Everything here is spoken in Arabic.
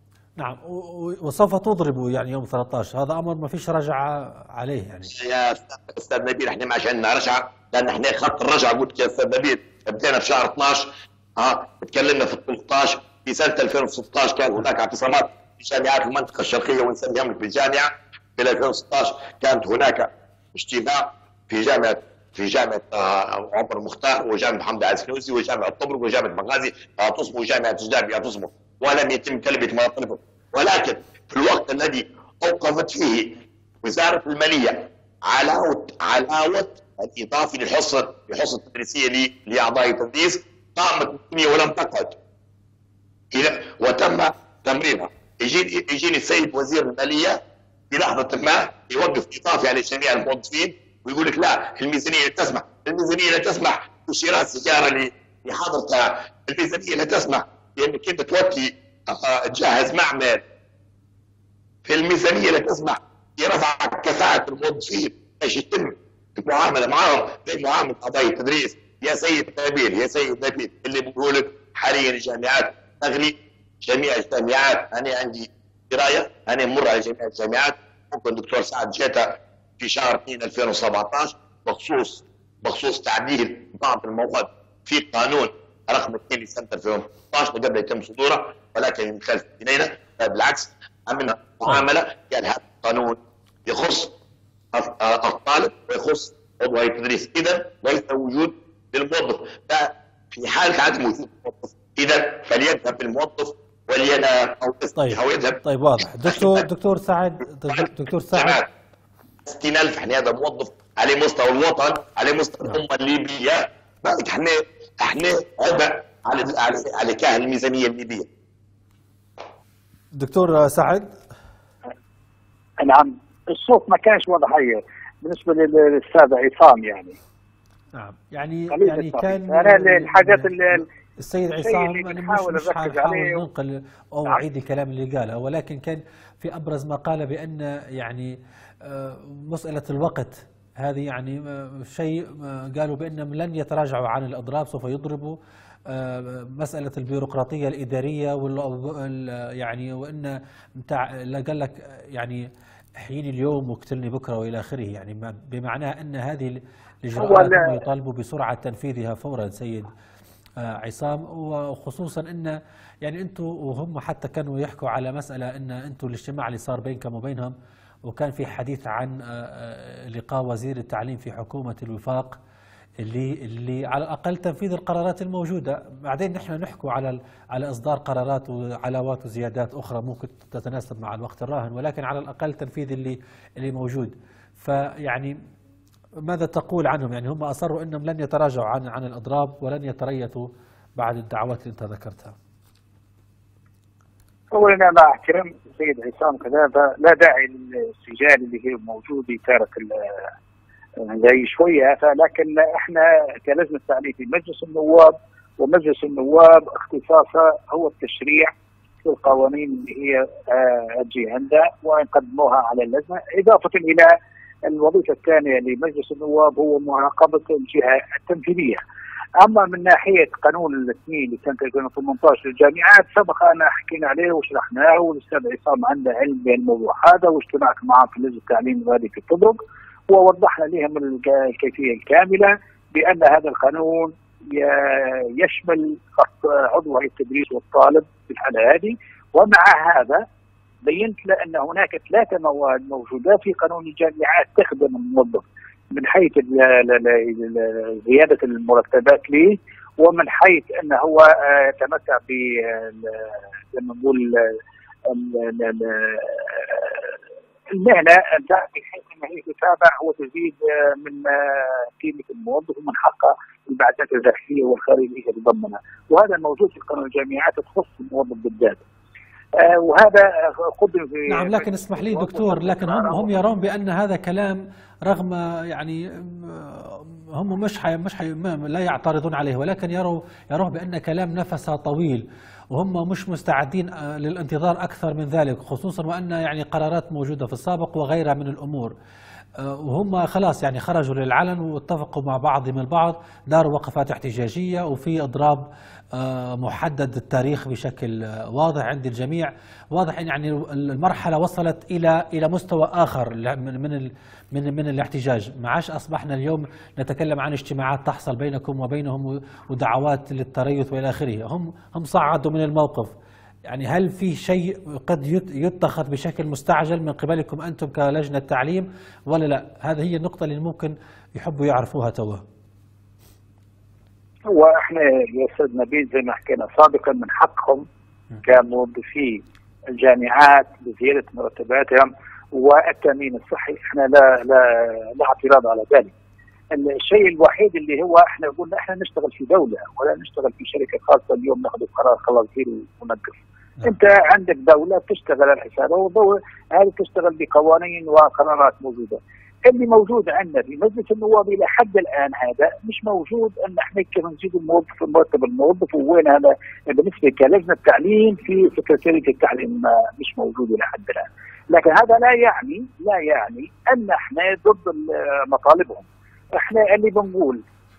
نعم. وسوف تضربوا يعني يوم 13 هذا أمر ما فيش رجعة عليه يعني. يا أستاذ نبيل إحنا ما عشان رجعه لأن إحنا خط الرجعه قلت يا أستاذ نبيل بدينا في شهر 12 ها تكلمنا في 13 في سنة 2016 كان هناك اعتصامات في جامعات المنطقة الشرقية ونسميها في الجامعة. في 2016 كانت هناك اجتماع في جامعة في جامعة آه، عمر المختار وجامعة محمد عز السنوسي وجامعة طبرق وجامعة بنغازي أعتصموا وجامعه الجابي اعتصموا ولم يتم تلبية مطالبهم ولكن في الوقت الذي أوقفت فيه وزارة المالية علاوة علاوة الاضافي للحصة الحصه التدريسية لأعضاء التدريس قامت الدنيا ولم تقعد. إلى وتم تمريرها. يجيني يجيني السيد وزير المالية في لحظه ما يوقف ايقافي على جميع الموظفين ويقول لك لا الميزانية لا تسمح. الميزانية لا تسمح بشراء السيارة اللي حضرتها الميزانية لا تسمح بانك انت توكي آه، تجهز معمل. الميزانية لا تسمح برفع كفاءة الموظفين. باش يتم؟ المعامله معهم زي معاملة قضايا التدريس. يا سيد نبيل يا سيد نبيل اللي بقول لك حاليا الجامعات تغلي جميع الجامعات أنا عندي دراية أنا مر على جميع الجامعات. ممكن الدكتور سعد جيتا في شهر 2 2017 بخصوص بخصوص تعديل بعض المواد في قانون رقم 2 لسنه 2016 قبل يتم صدوره ولكن من خلف إيدينا. بالعكس عملنا معامله قال هذا القانون يخص الطالب ويخص عضو هيئه التدريس. اذا ليس وجود للموظف في حاله عدم وجود الموظف إذا فليذهب الموظف ولينا أو طيب أو يذهب. طيب واضح. دكتور دكتور سعد دكتور سعد. 60000 يعني هذا موظف على مستوى الوطن على مستوى الأمة الليبية. بالك إحنا إحنا عبء على على على كاهل الميزانية الليبية. دكتور سعد. نعم. الصوت ما كانش واضح هي. بالنسبة للأستاذ عصام يعني. نعم. يعني يعني. كان أنا الحاجات اللي السيد عصام أنا مش مش حاول ننقل أو نعم. أعيد الكلام اللي قاله ولكن كان في أبرز ما قال بأن يعني آه، مسألة الوقت. هذه يعني آه، شيء آه، قالوا بانهم لن يتراجعوا عن الأضراب سوف يضربوا. مسألة البيروقراطية الإدارية وال يعني وأن متاع لا قال لك يعني احييني اليوم واقتلني بكرة وإلى آخره. يعني بمعناه أن هذه الاجراءات لا- هم يطالبوا بسرعة تنفيذها فورا سيد آه، عصام. وخصوصا إن يعني أنتم وهم حتى كانوا يحكوا على مسألة إن أنتم الاجتماع اللي صار بينكم وبينهم وكان في حديث عن آه، آه، لقاء وزير التعليم في حكومة الوفاق اللي اللي على الأقل تنفيذ القرارات الموجودة. بعدين نحن نحكوا على على إصدار قرارات وعلاوات وزيادات أخرى ممكن تتناسب مع الوقت الراهن ولكن على الأقل تنفيذ اللي اللي موجود. فيعني ماذا تقول عنهم؟ يعني هم أصروا أنهم لن يتراجعوا عن عن الأضراب ولن يتريثوا بعد الدعوات اللي أنت ذكرتها. أنا مع احترام السيد عصام كذا لا داعي للسجال اللي هي موجود يتارك ال- زي شوية فلكن إحنا كلجنة تعليم في مجلس النواب ومجلس النواب اختصاصه هو التشريع في القوانين اللي هي آه، تجي عندها ونقدموها على اللجنة إضافة إلى الوظيفة الثانية لمجلس النواب هو مراقبه الجهة التنفيذية. أما من ناحية قانون الاثنين لسنة 2018 للجامعات سبق أن حكينا عليه وشرحناه والأستاذ عصام عنده علم بالموضوع هذا واجتمعت معه في لجنة التعليم وهذه في تبرق ووضحنا لهم الك- الكيفية الكاملة بأن هذا القانون يشمل عضو هيئة التدريس والطالب في الحالة هذه ومع هذا بينت له أن هناك ثلاثة مواد موجودة في قانون الجامعات تخدم الموظف من حيث زيادة المرتبات له ومن حيث أنه هو آه، يتمتع ب ال- زي ما نقول ال- المهنة بحيث ان هي تتابع وتزيد آه، من آه، قيمة الموظف ومن حقه البعثات الداخليه والخارجية تتضمنها وهذا موجود في قانون الجامعات تخص الموظف بالذات. آه، وهذا قدم في نعم لكن اسمح لي دكتور لكن هم هم يرون بأن هذا كلام رغم يعني آه، هم مش حي مش حي لا يعترضون عليه ولكن يروا يروه بأن كلام نفسه طويل وهم مش مستعدين آه، للانتظار أكثر من ذلك خصوصا وأن يعني قرارات موجودة في السابق وغيرها من الأمور. آه، وهم خلاص يعني خرجوا للعلن واتفقوا مع بعضهم البعض داروا وقفات احتجاجية وفي إضراب آه، محدد التاريخ بشكل آه، واضح عند الجميع. واضح إن يعني المرحلة وصلت إلى إلى مستوى آخر من من من من الاحتجاج. ما عادش أصبحنا اليوم نتكلم عن اجتماعات تحصل بينكم وبينهم ودعوات للتريث وإلى آخره. هم هم صعدوا من الموقف. يعني هل في شيء قد يت- يتخذ بشكل مستعجل من قبلكم أنتم كلجنة تعليم ولا لا؟ هذه هي النقطة اللي ممكن يحبوا يعرفوها توه هو إحنا يا أستاذ نبيل زي ما حكينا سابقا من حقهم كموظفي الجامعات بزيادة مرتباتهم والتأمين الصحي. إحنا لا لا لا اعتراض على ذلك. الشيء الوحيد اللي هو إحنا قلنا إحنا نشتغل في دولة ولا نشتغل في شركة خاصة اليوم ناخذ قرار خلاص كثير ونقف نعم. أنت عندك دولة تشتغل على حسابها والدولة هذه تشتغل بقوانين وقرارات موجودة. اللي موجود عندنا في مجلس النواب إلى حد الآن هذا مش موجود إن إحنا كيف نزيد الموظف مرتب الموظف وين هذا؟ بالنسبة كلجنة تعليم في سكرتيرية التعليم مش موجود إلى حد الآن. لكن هذا لا يعني لا يعني أن إحنا ضد ال- مطالبهم. إحنا اللي بنقول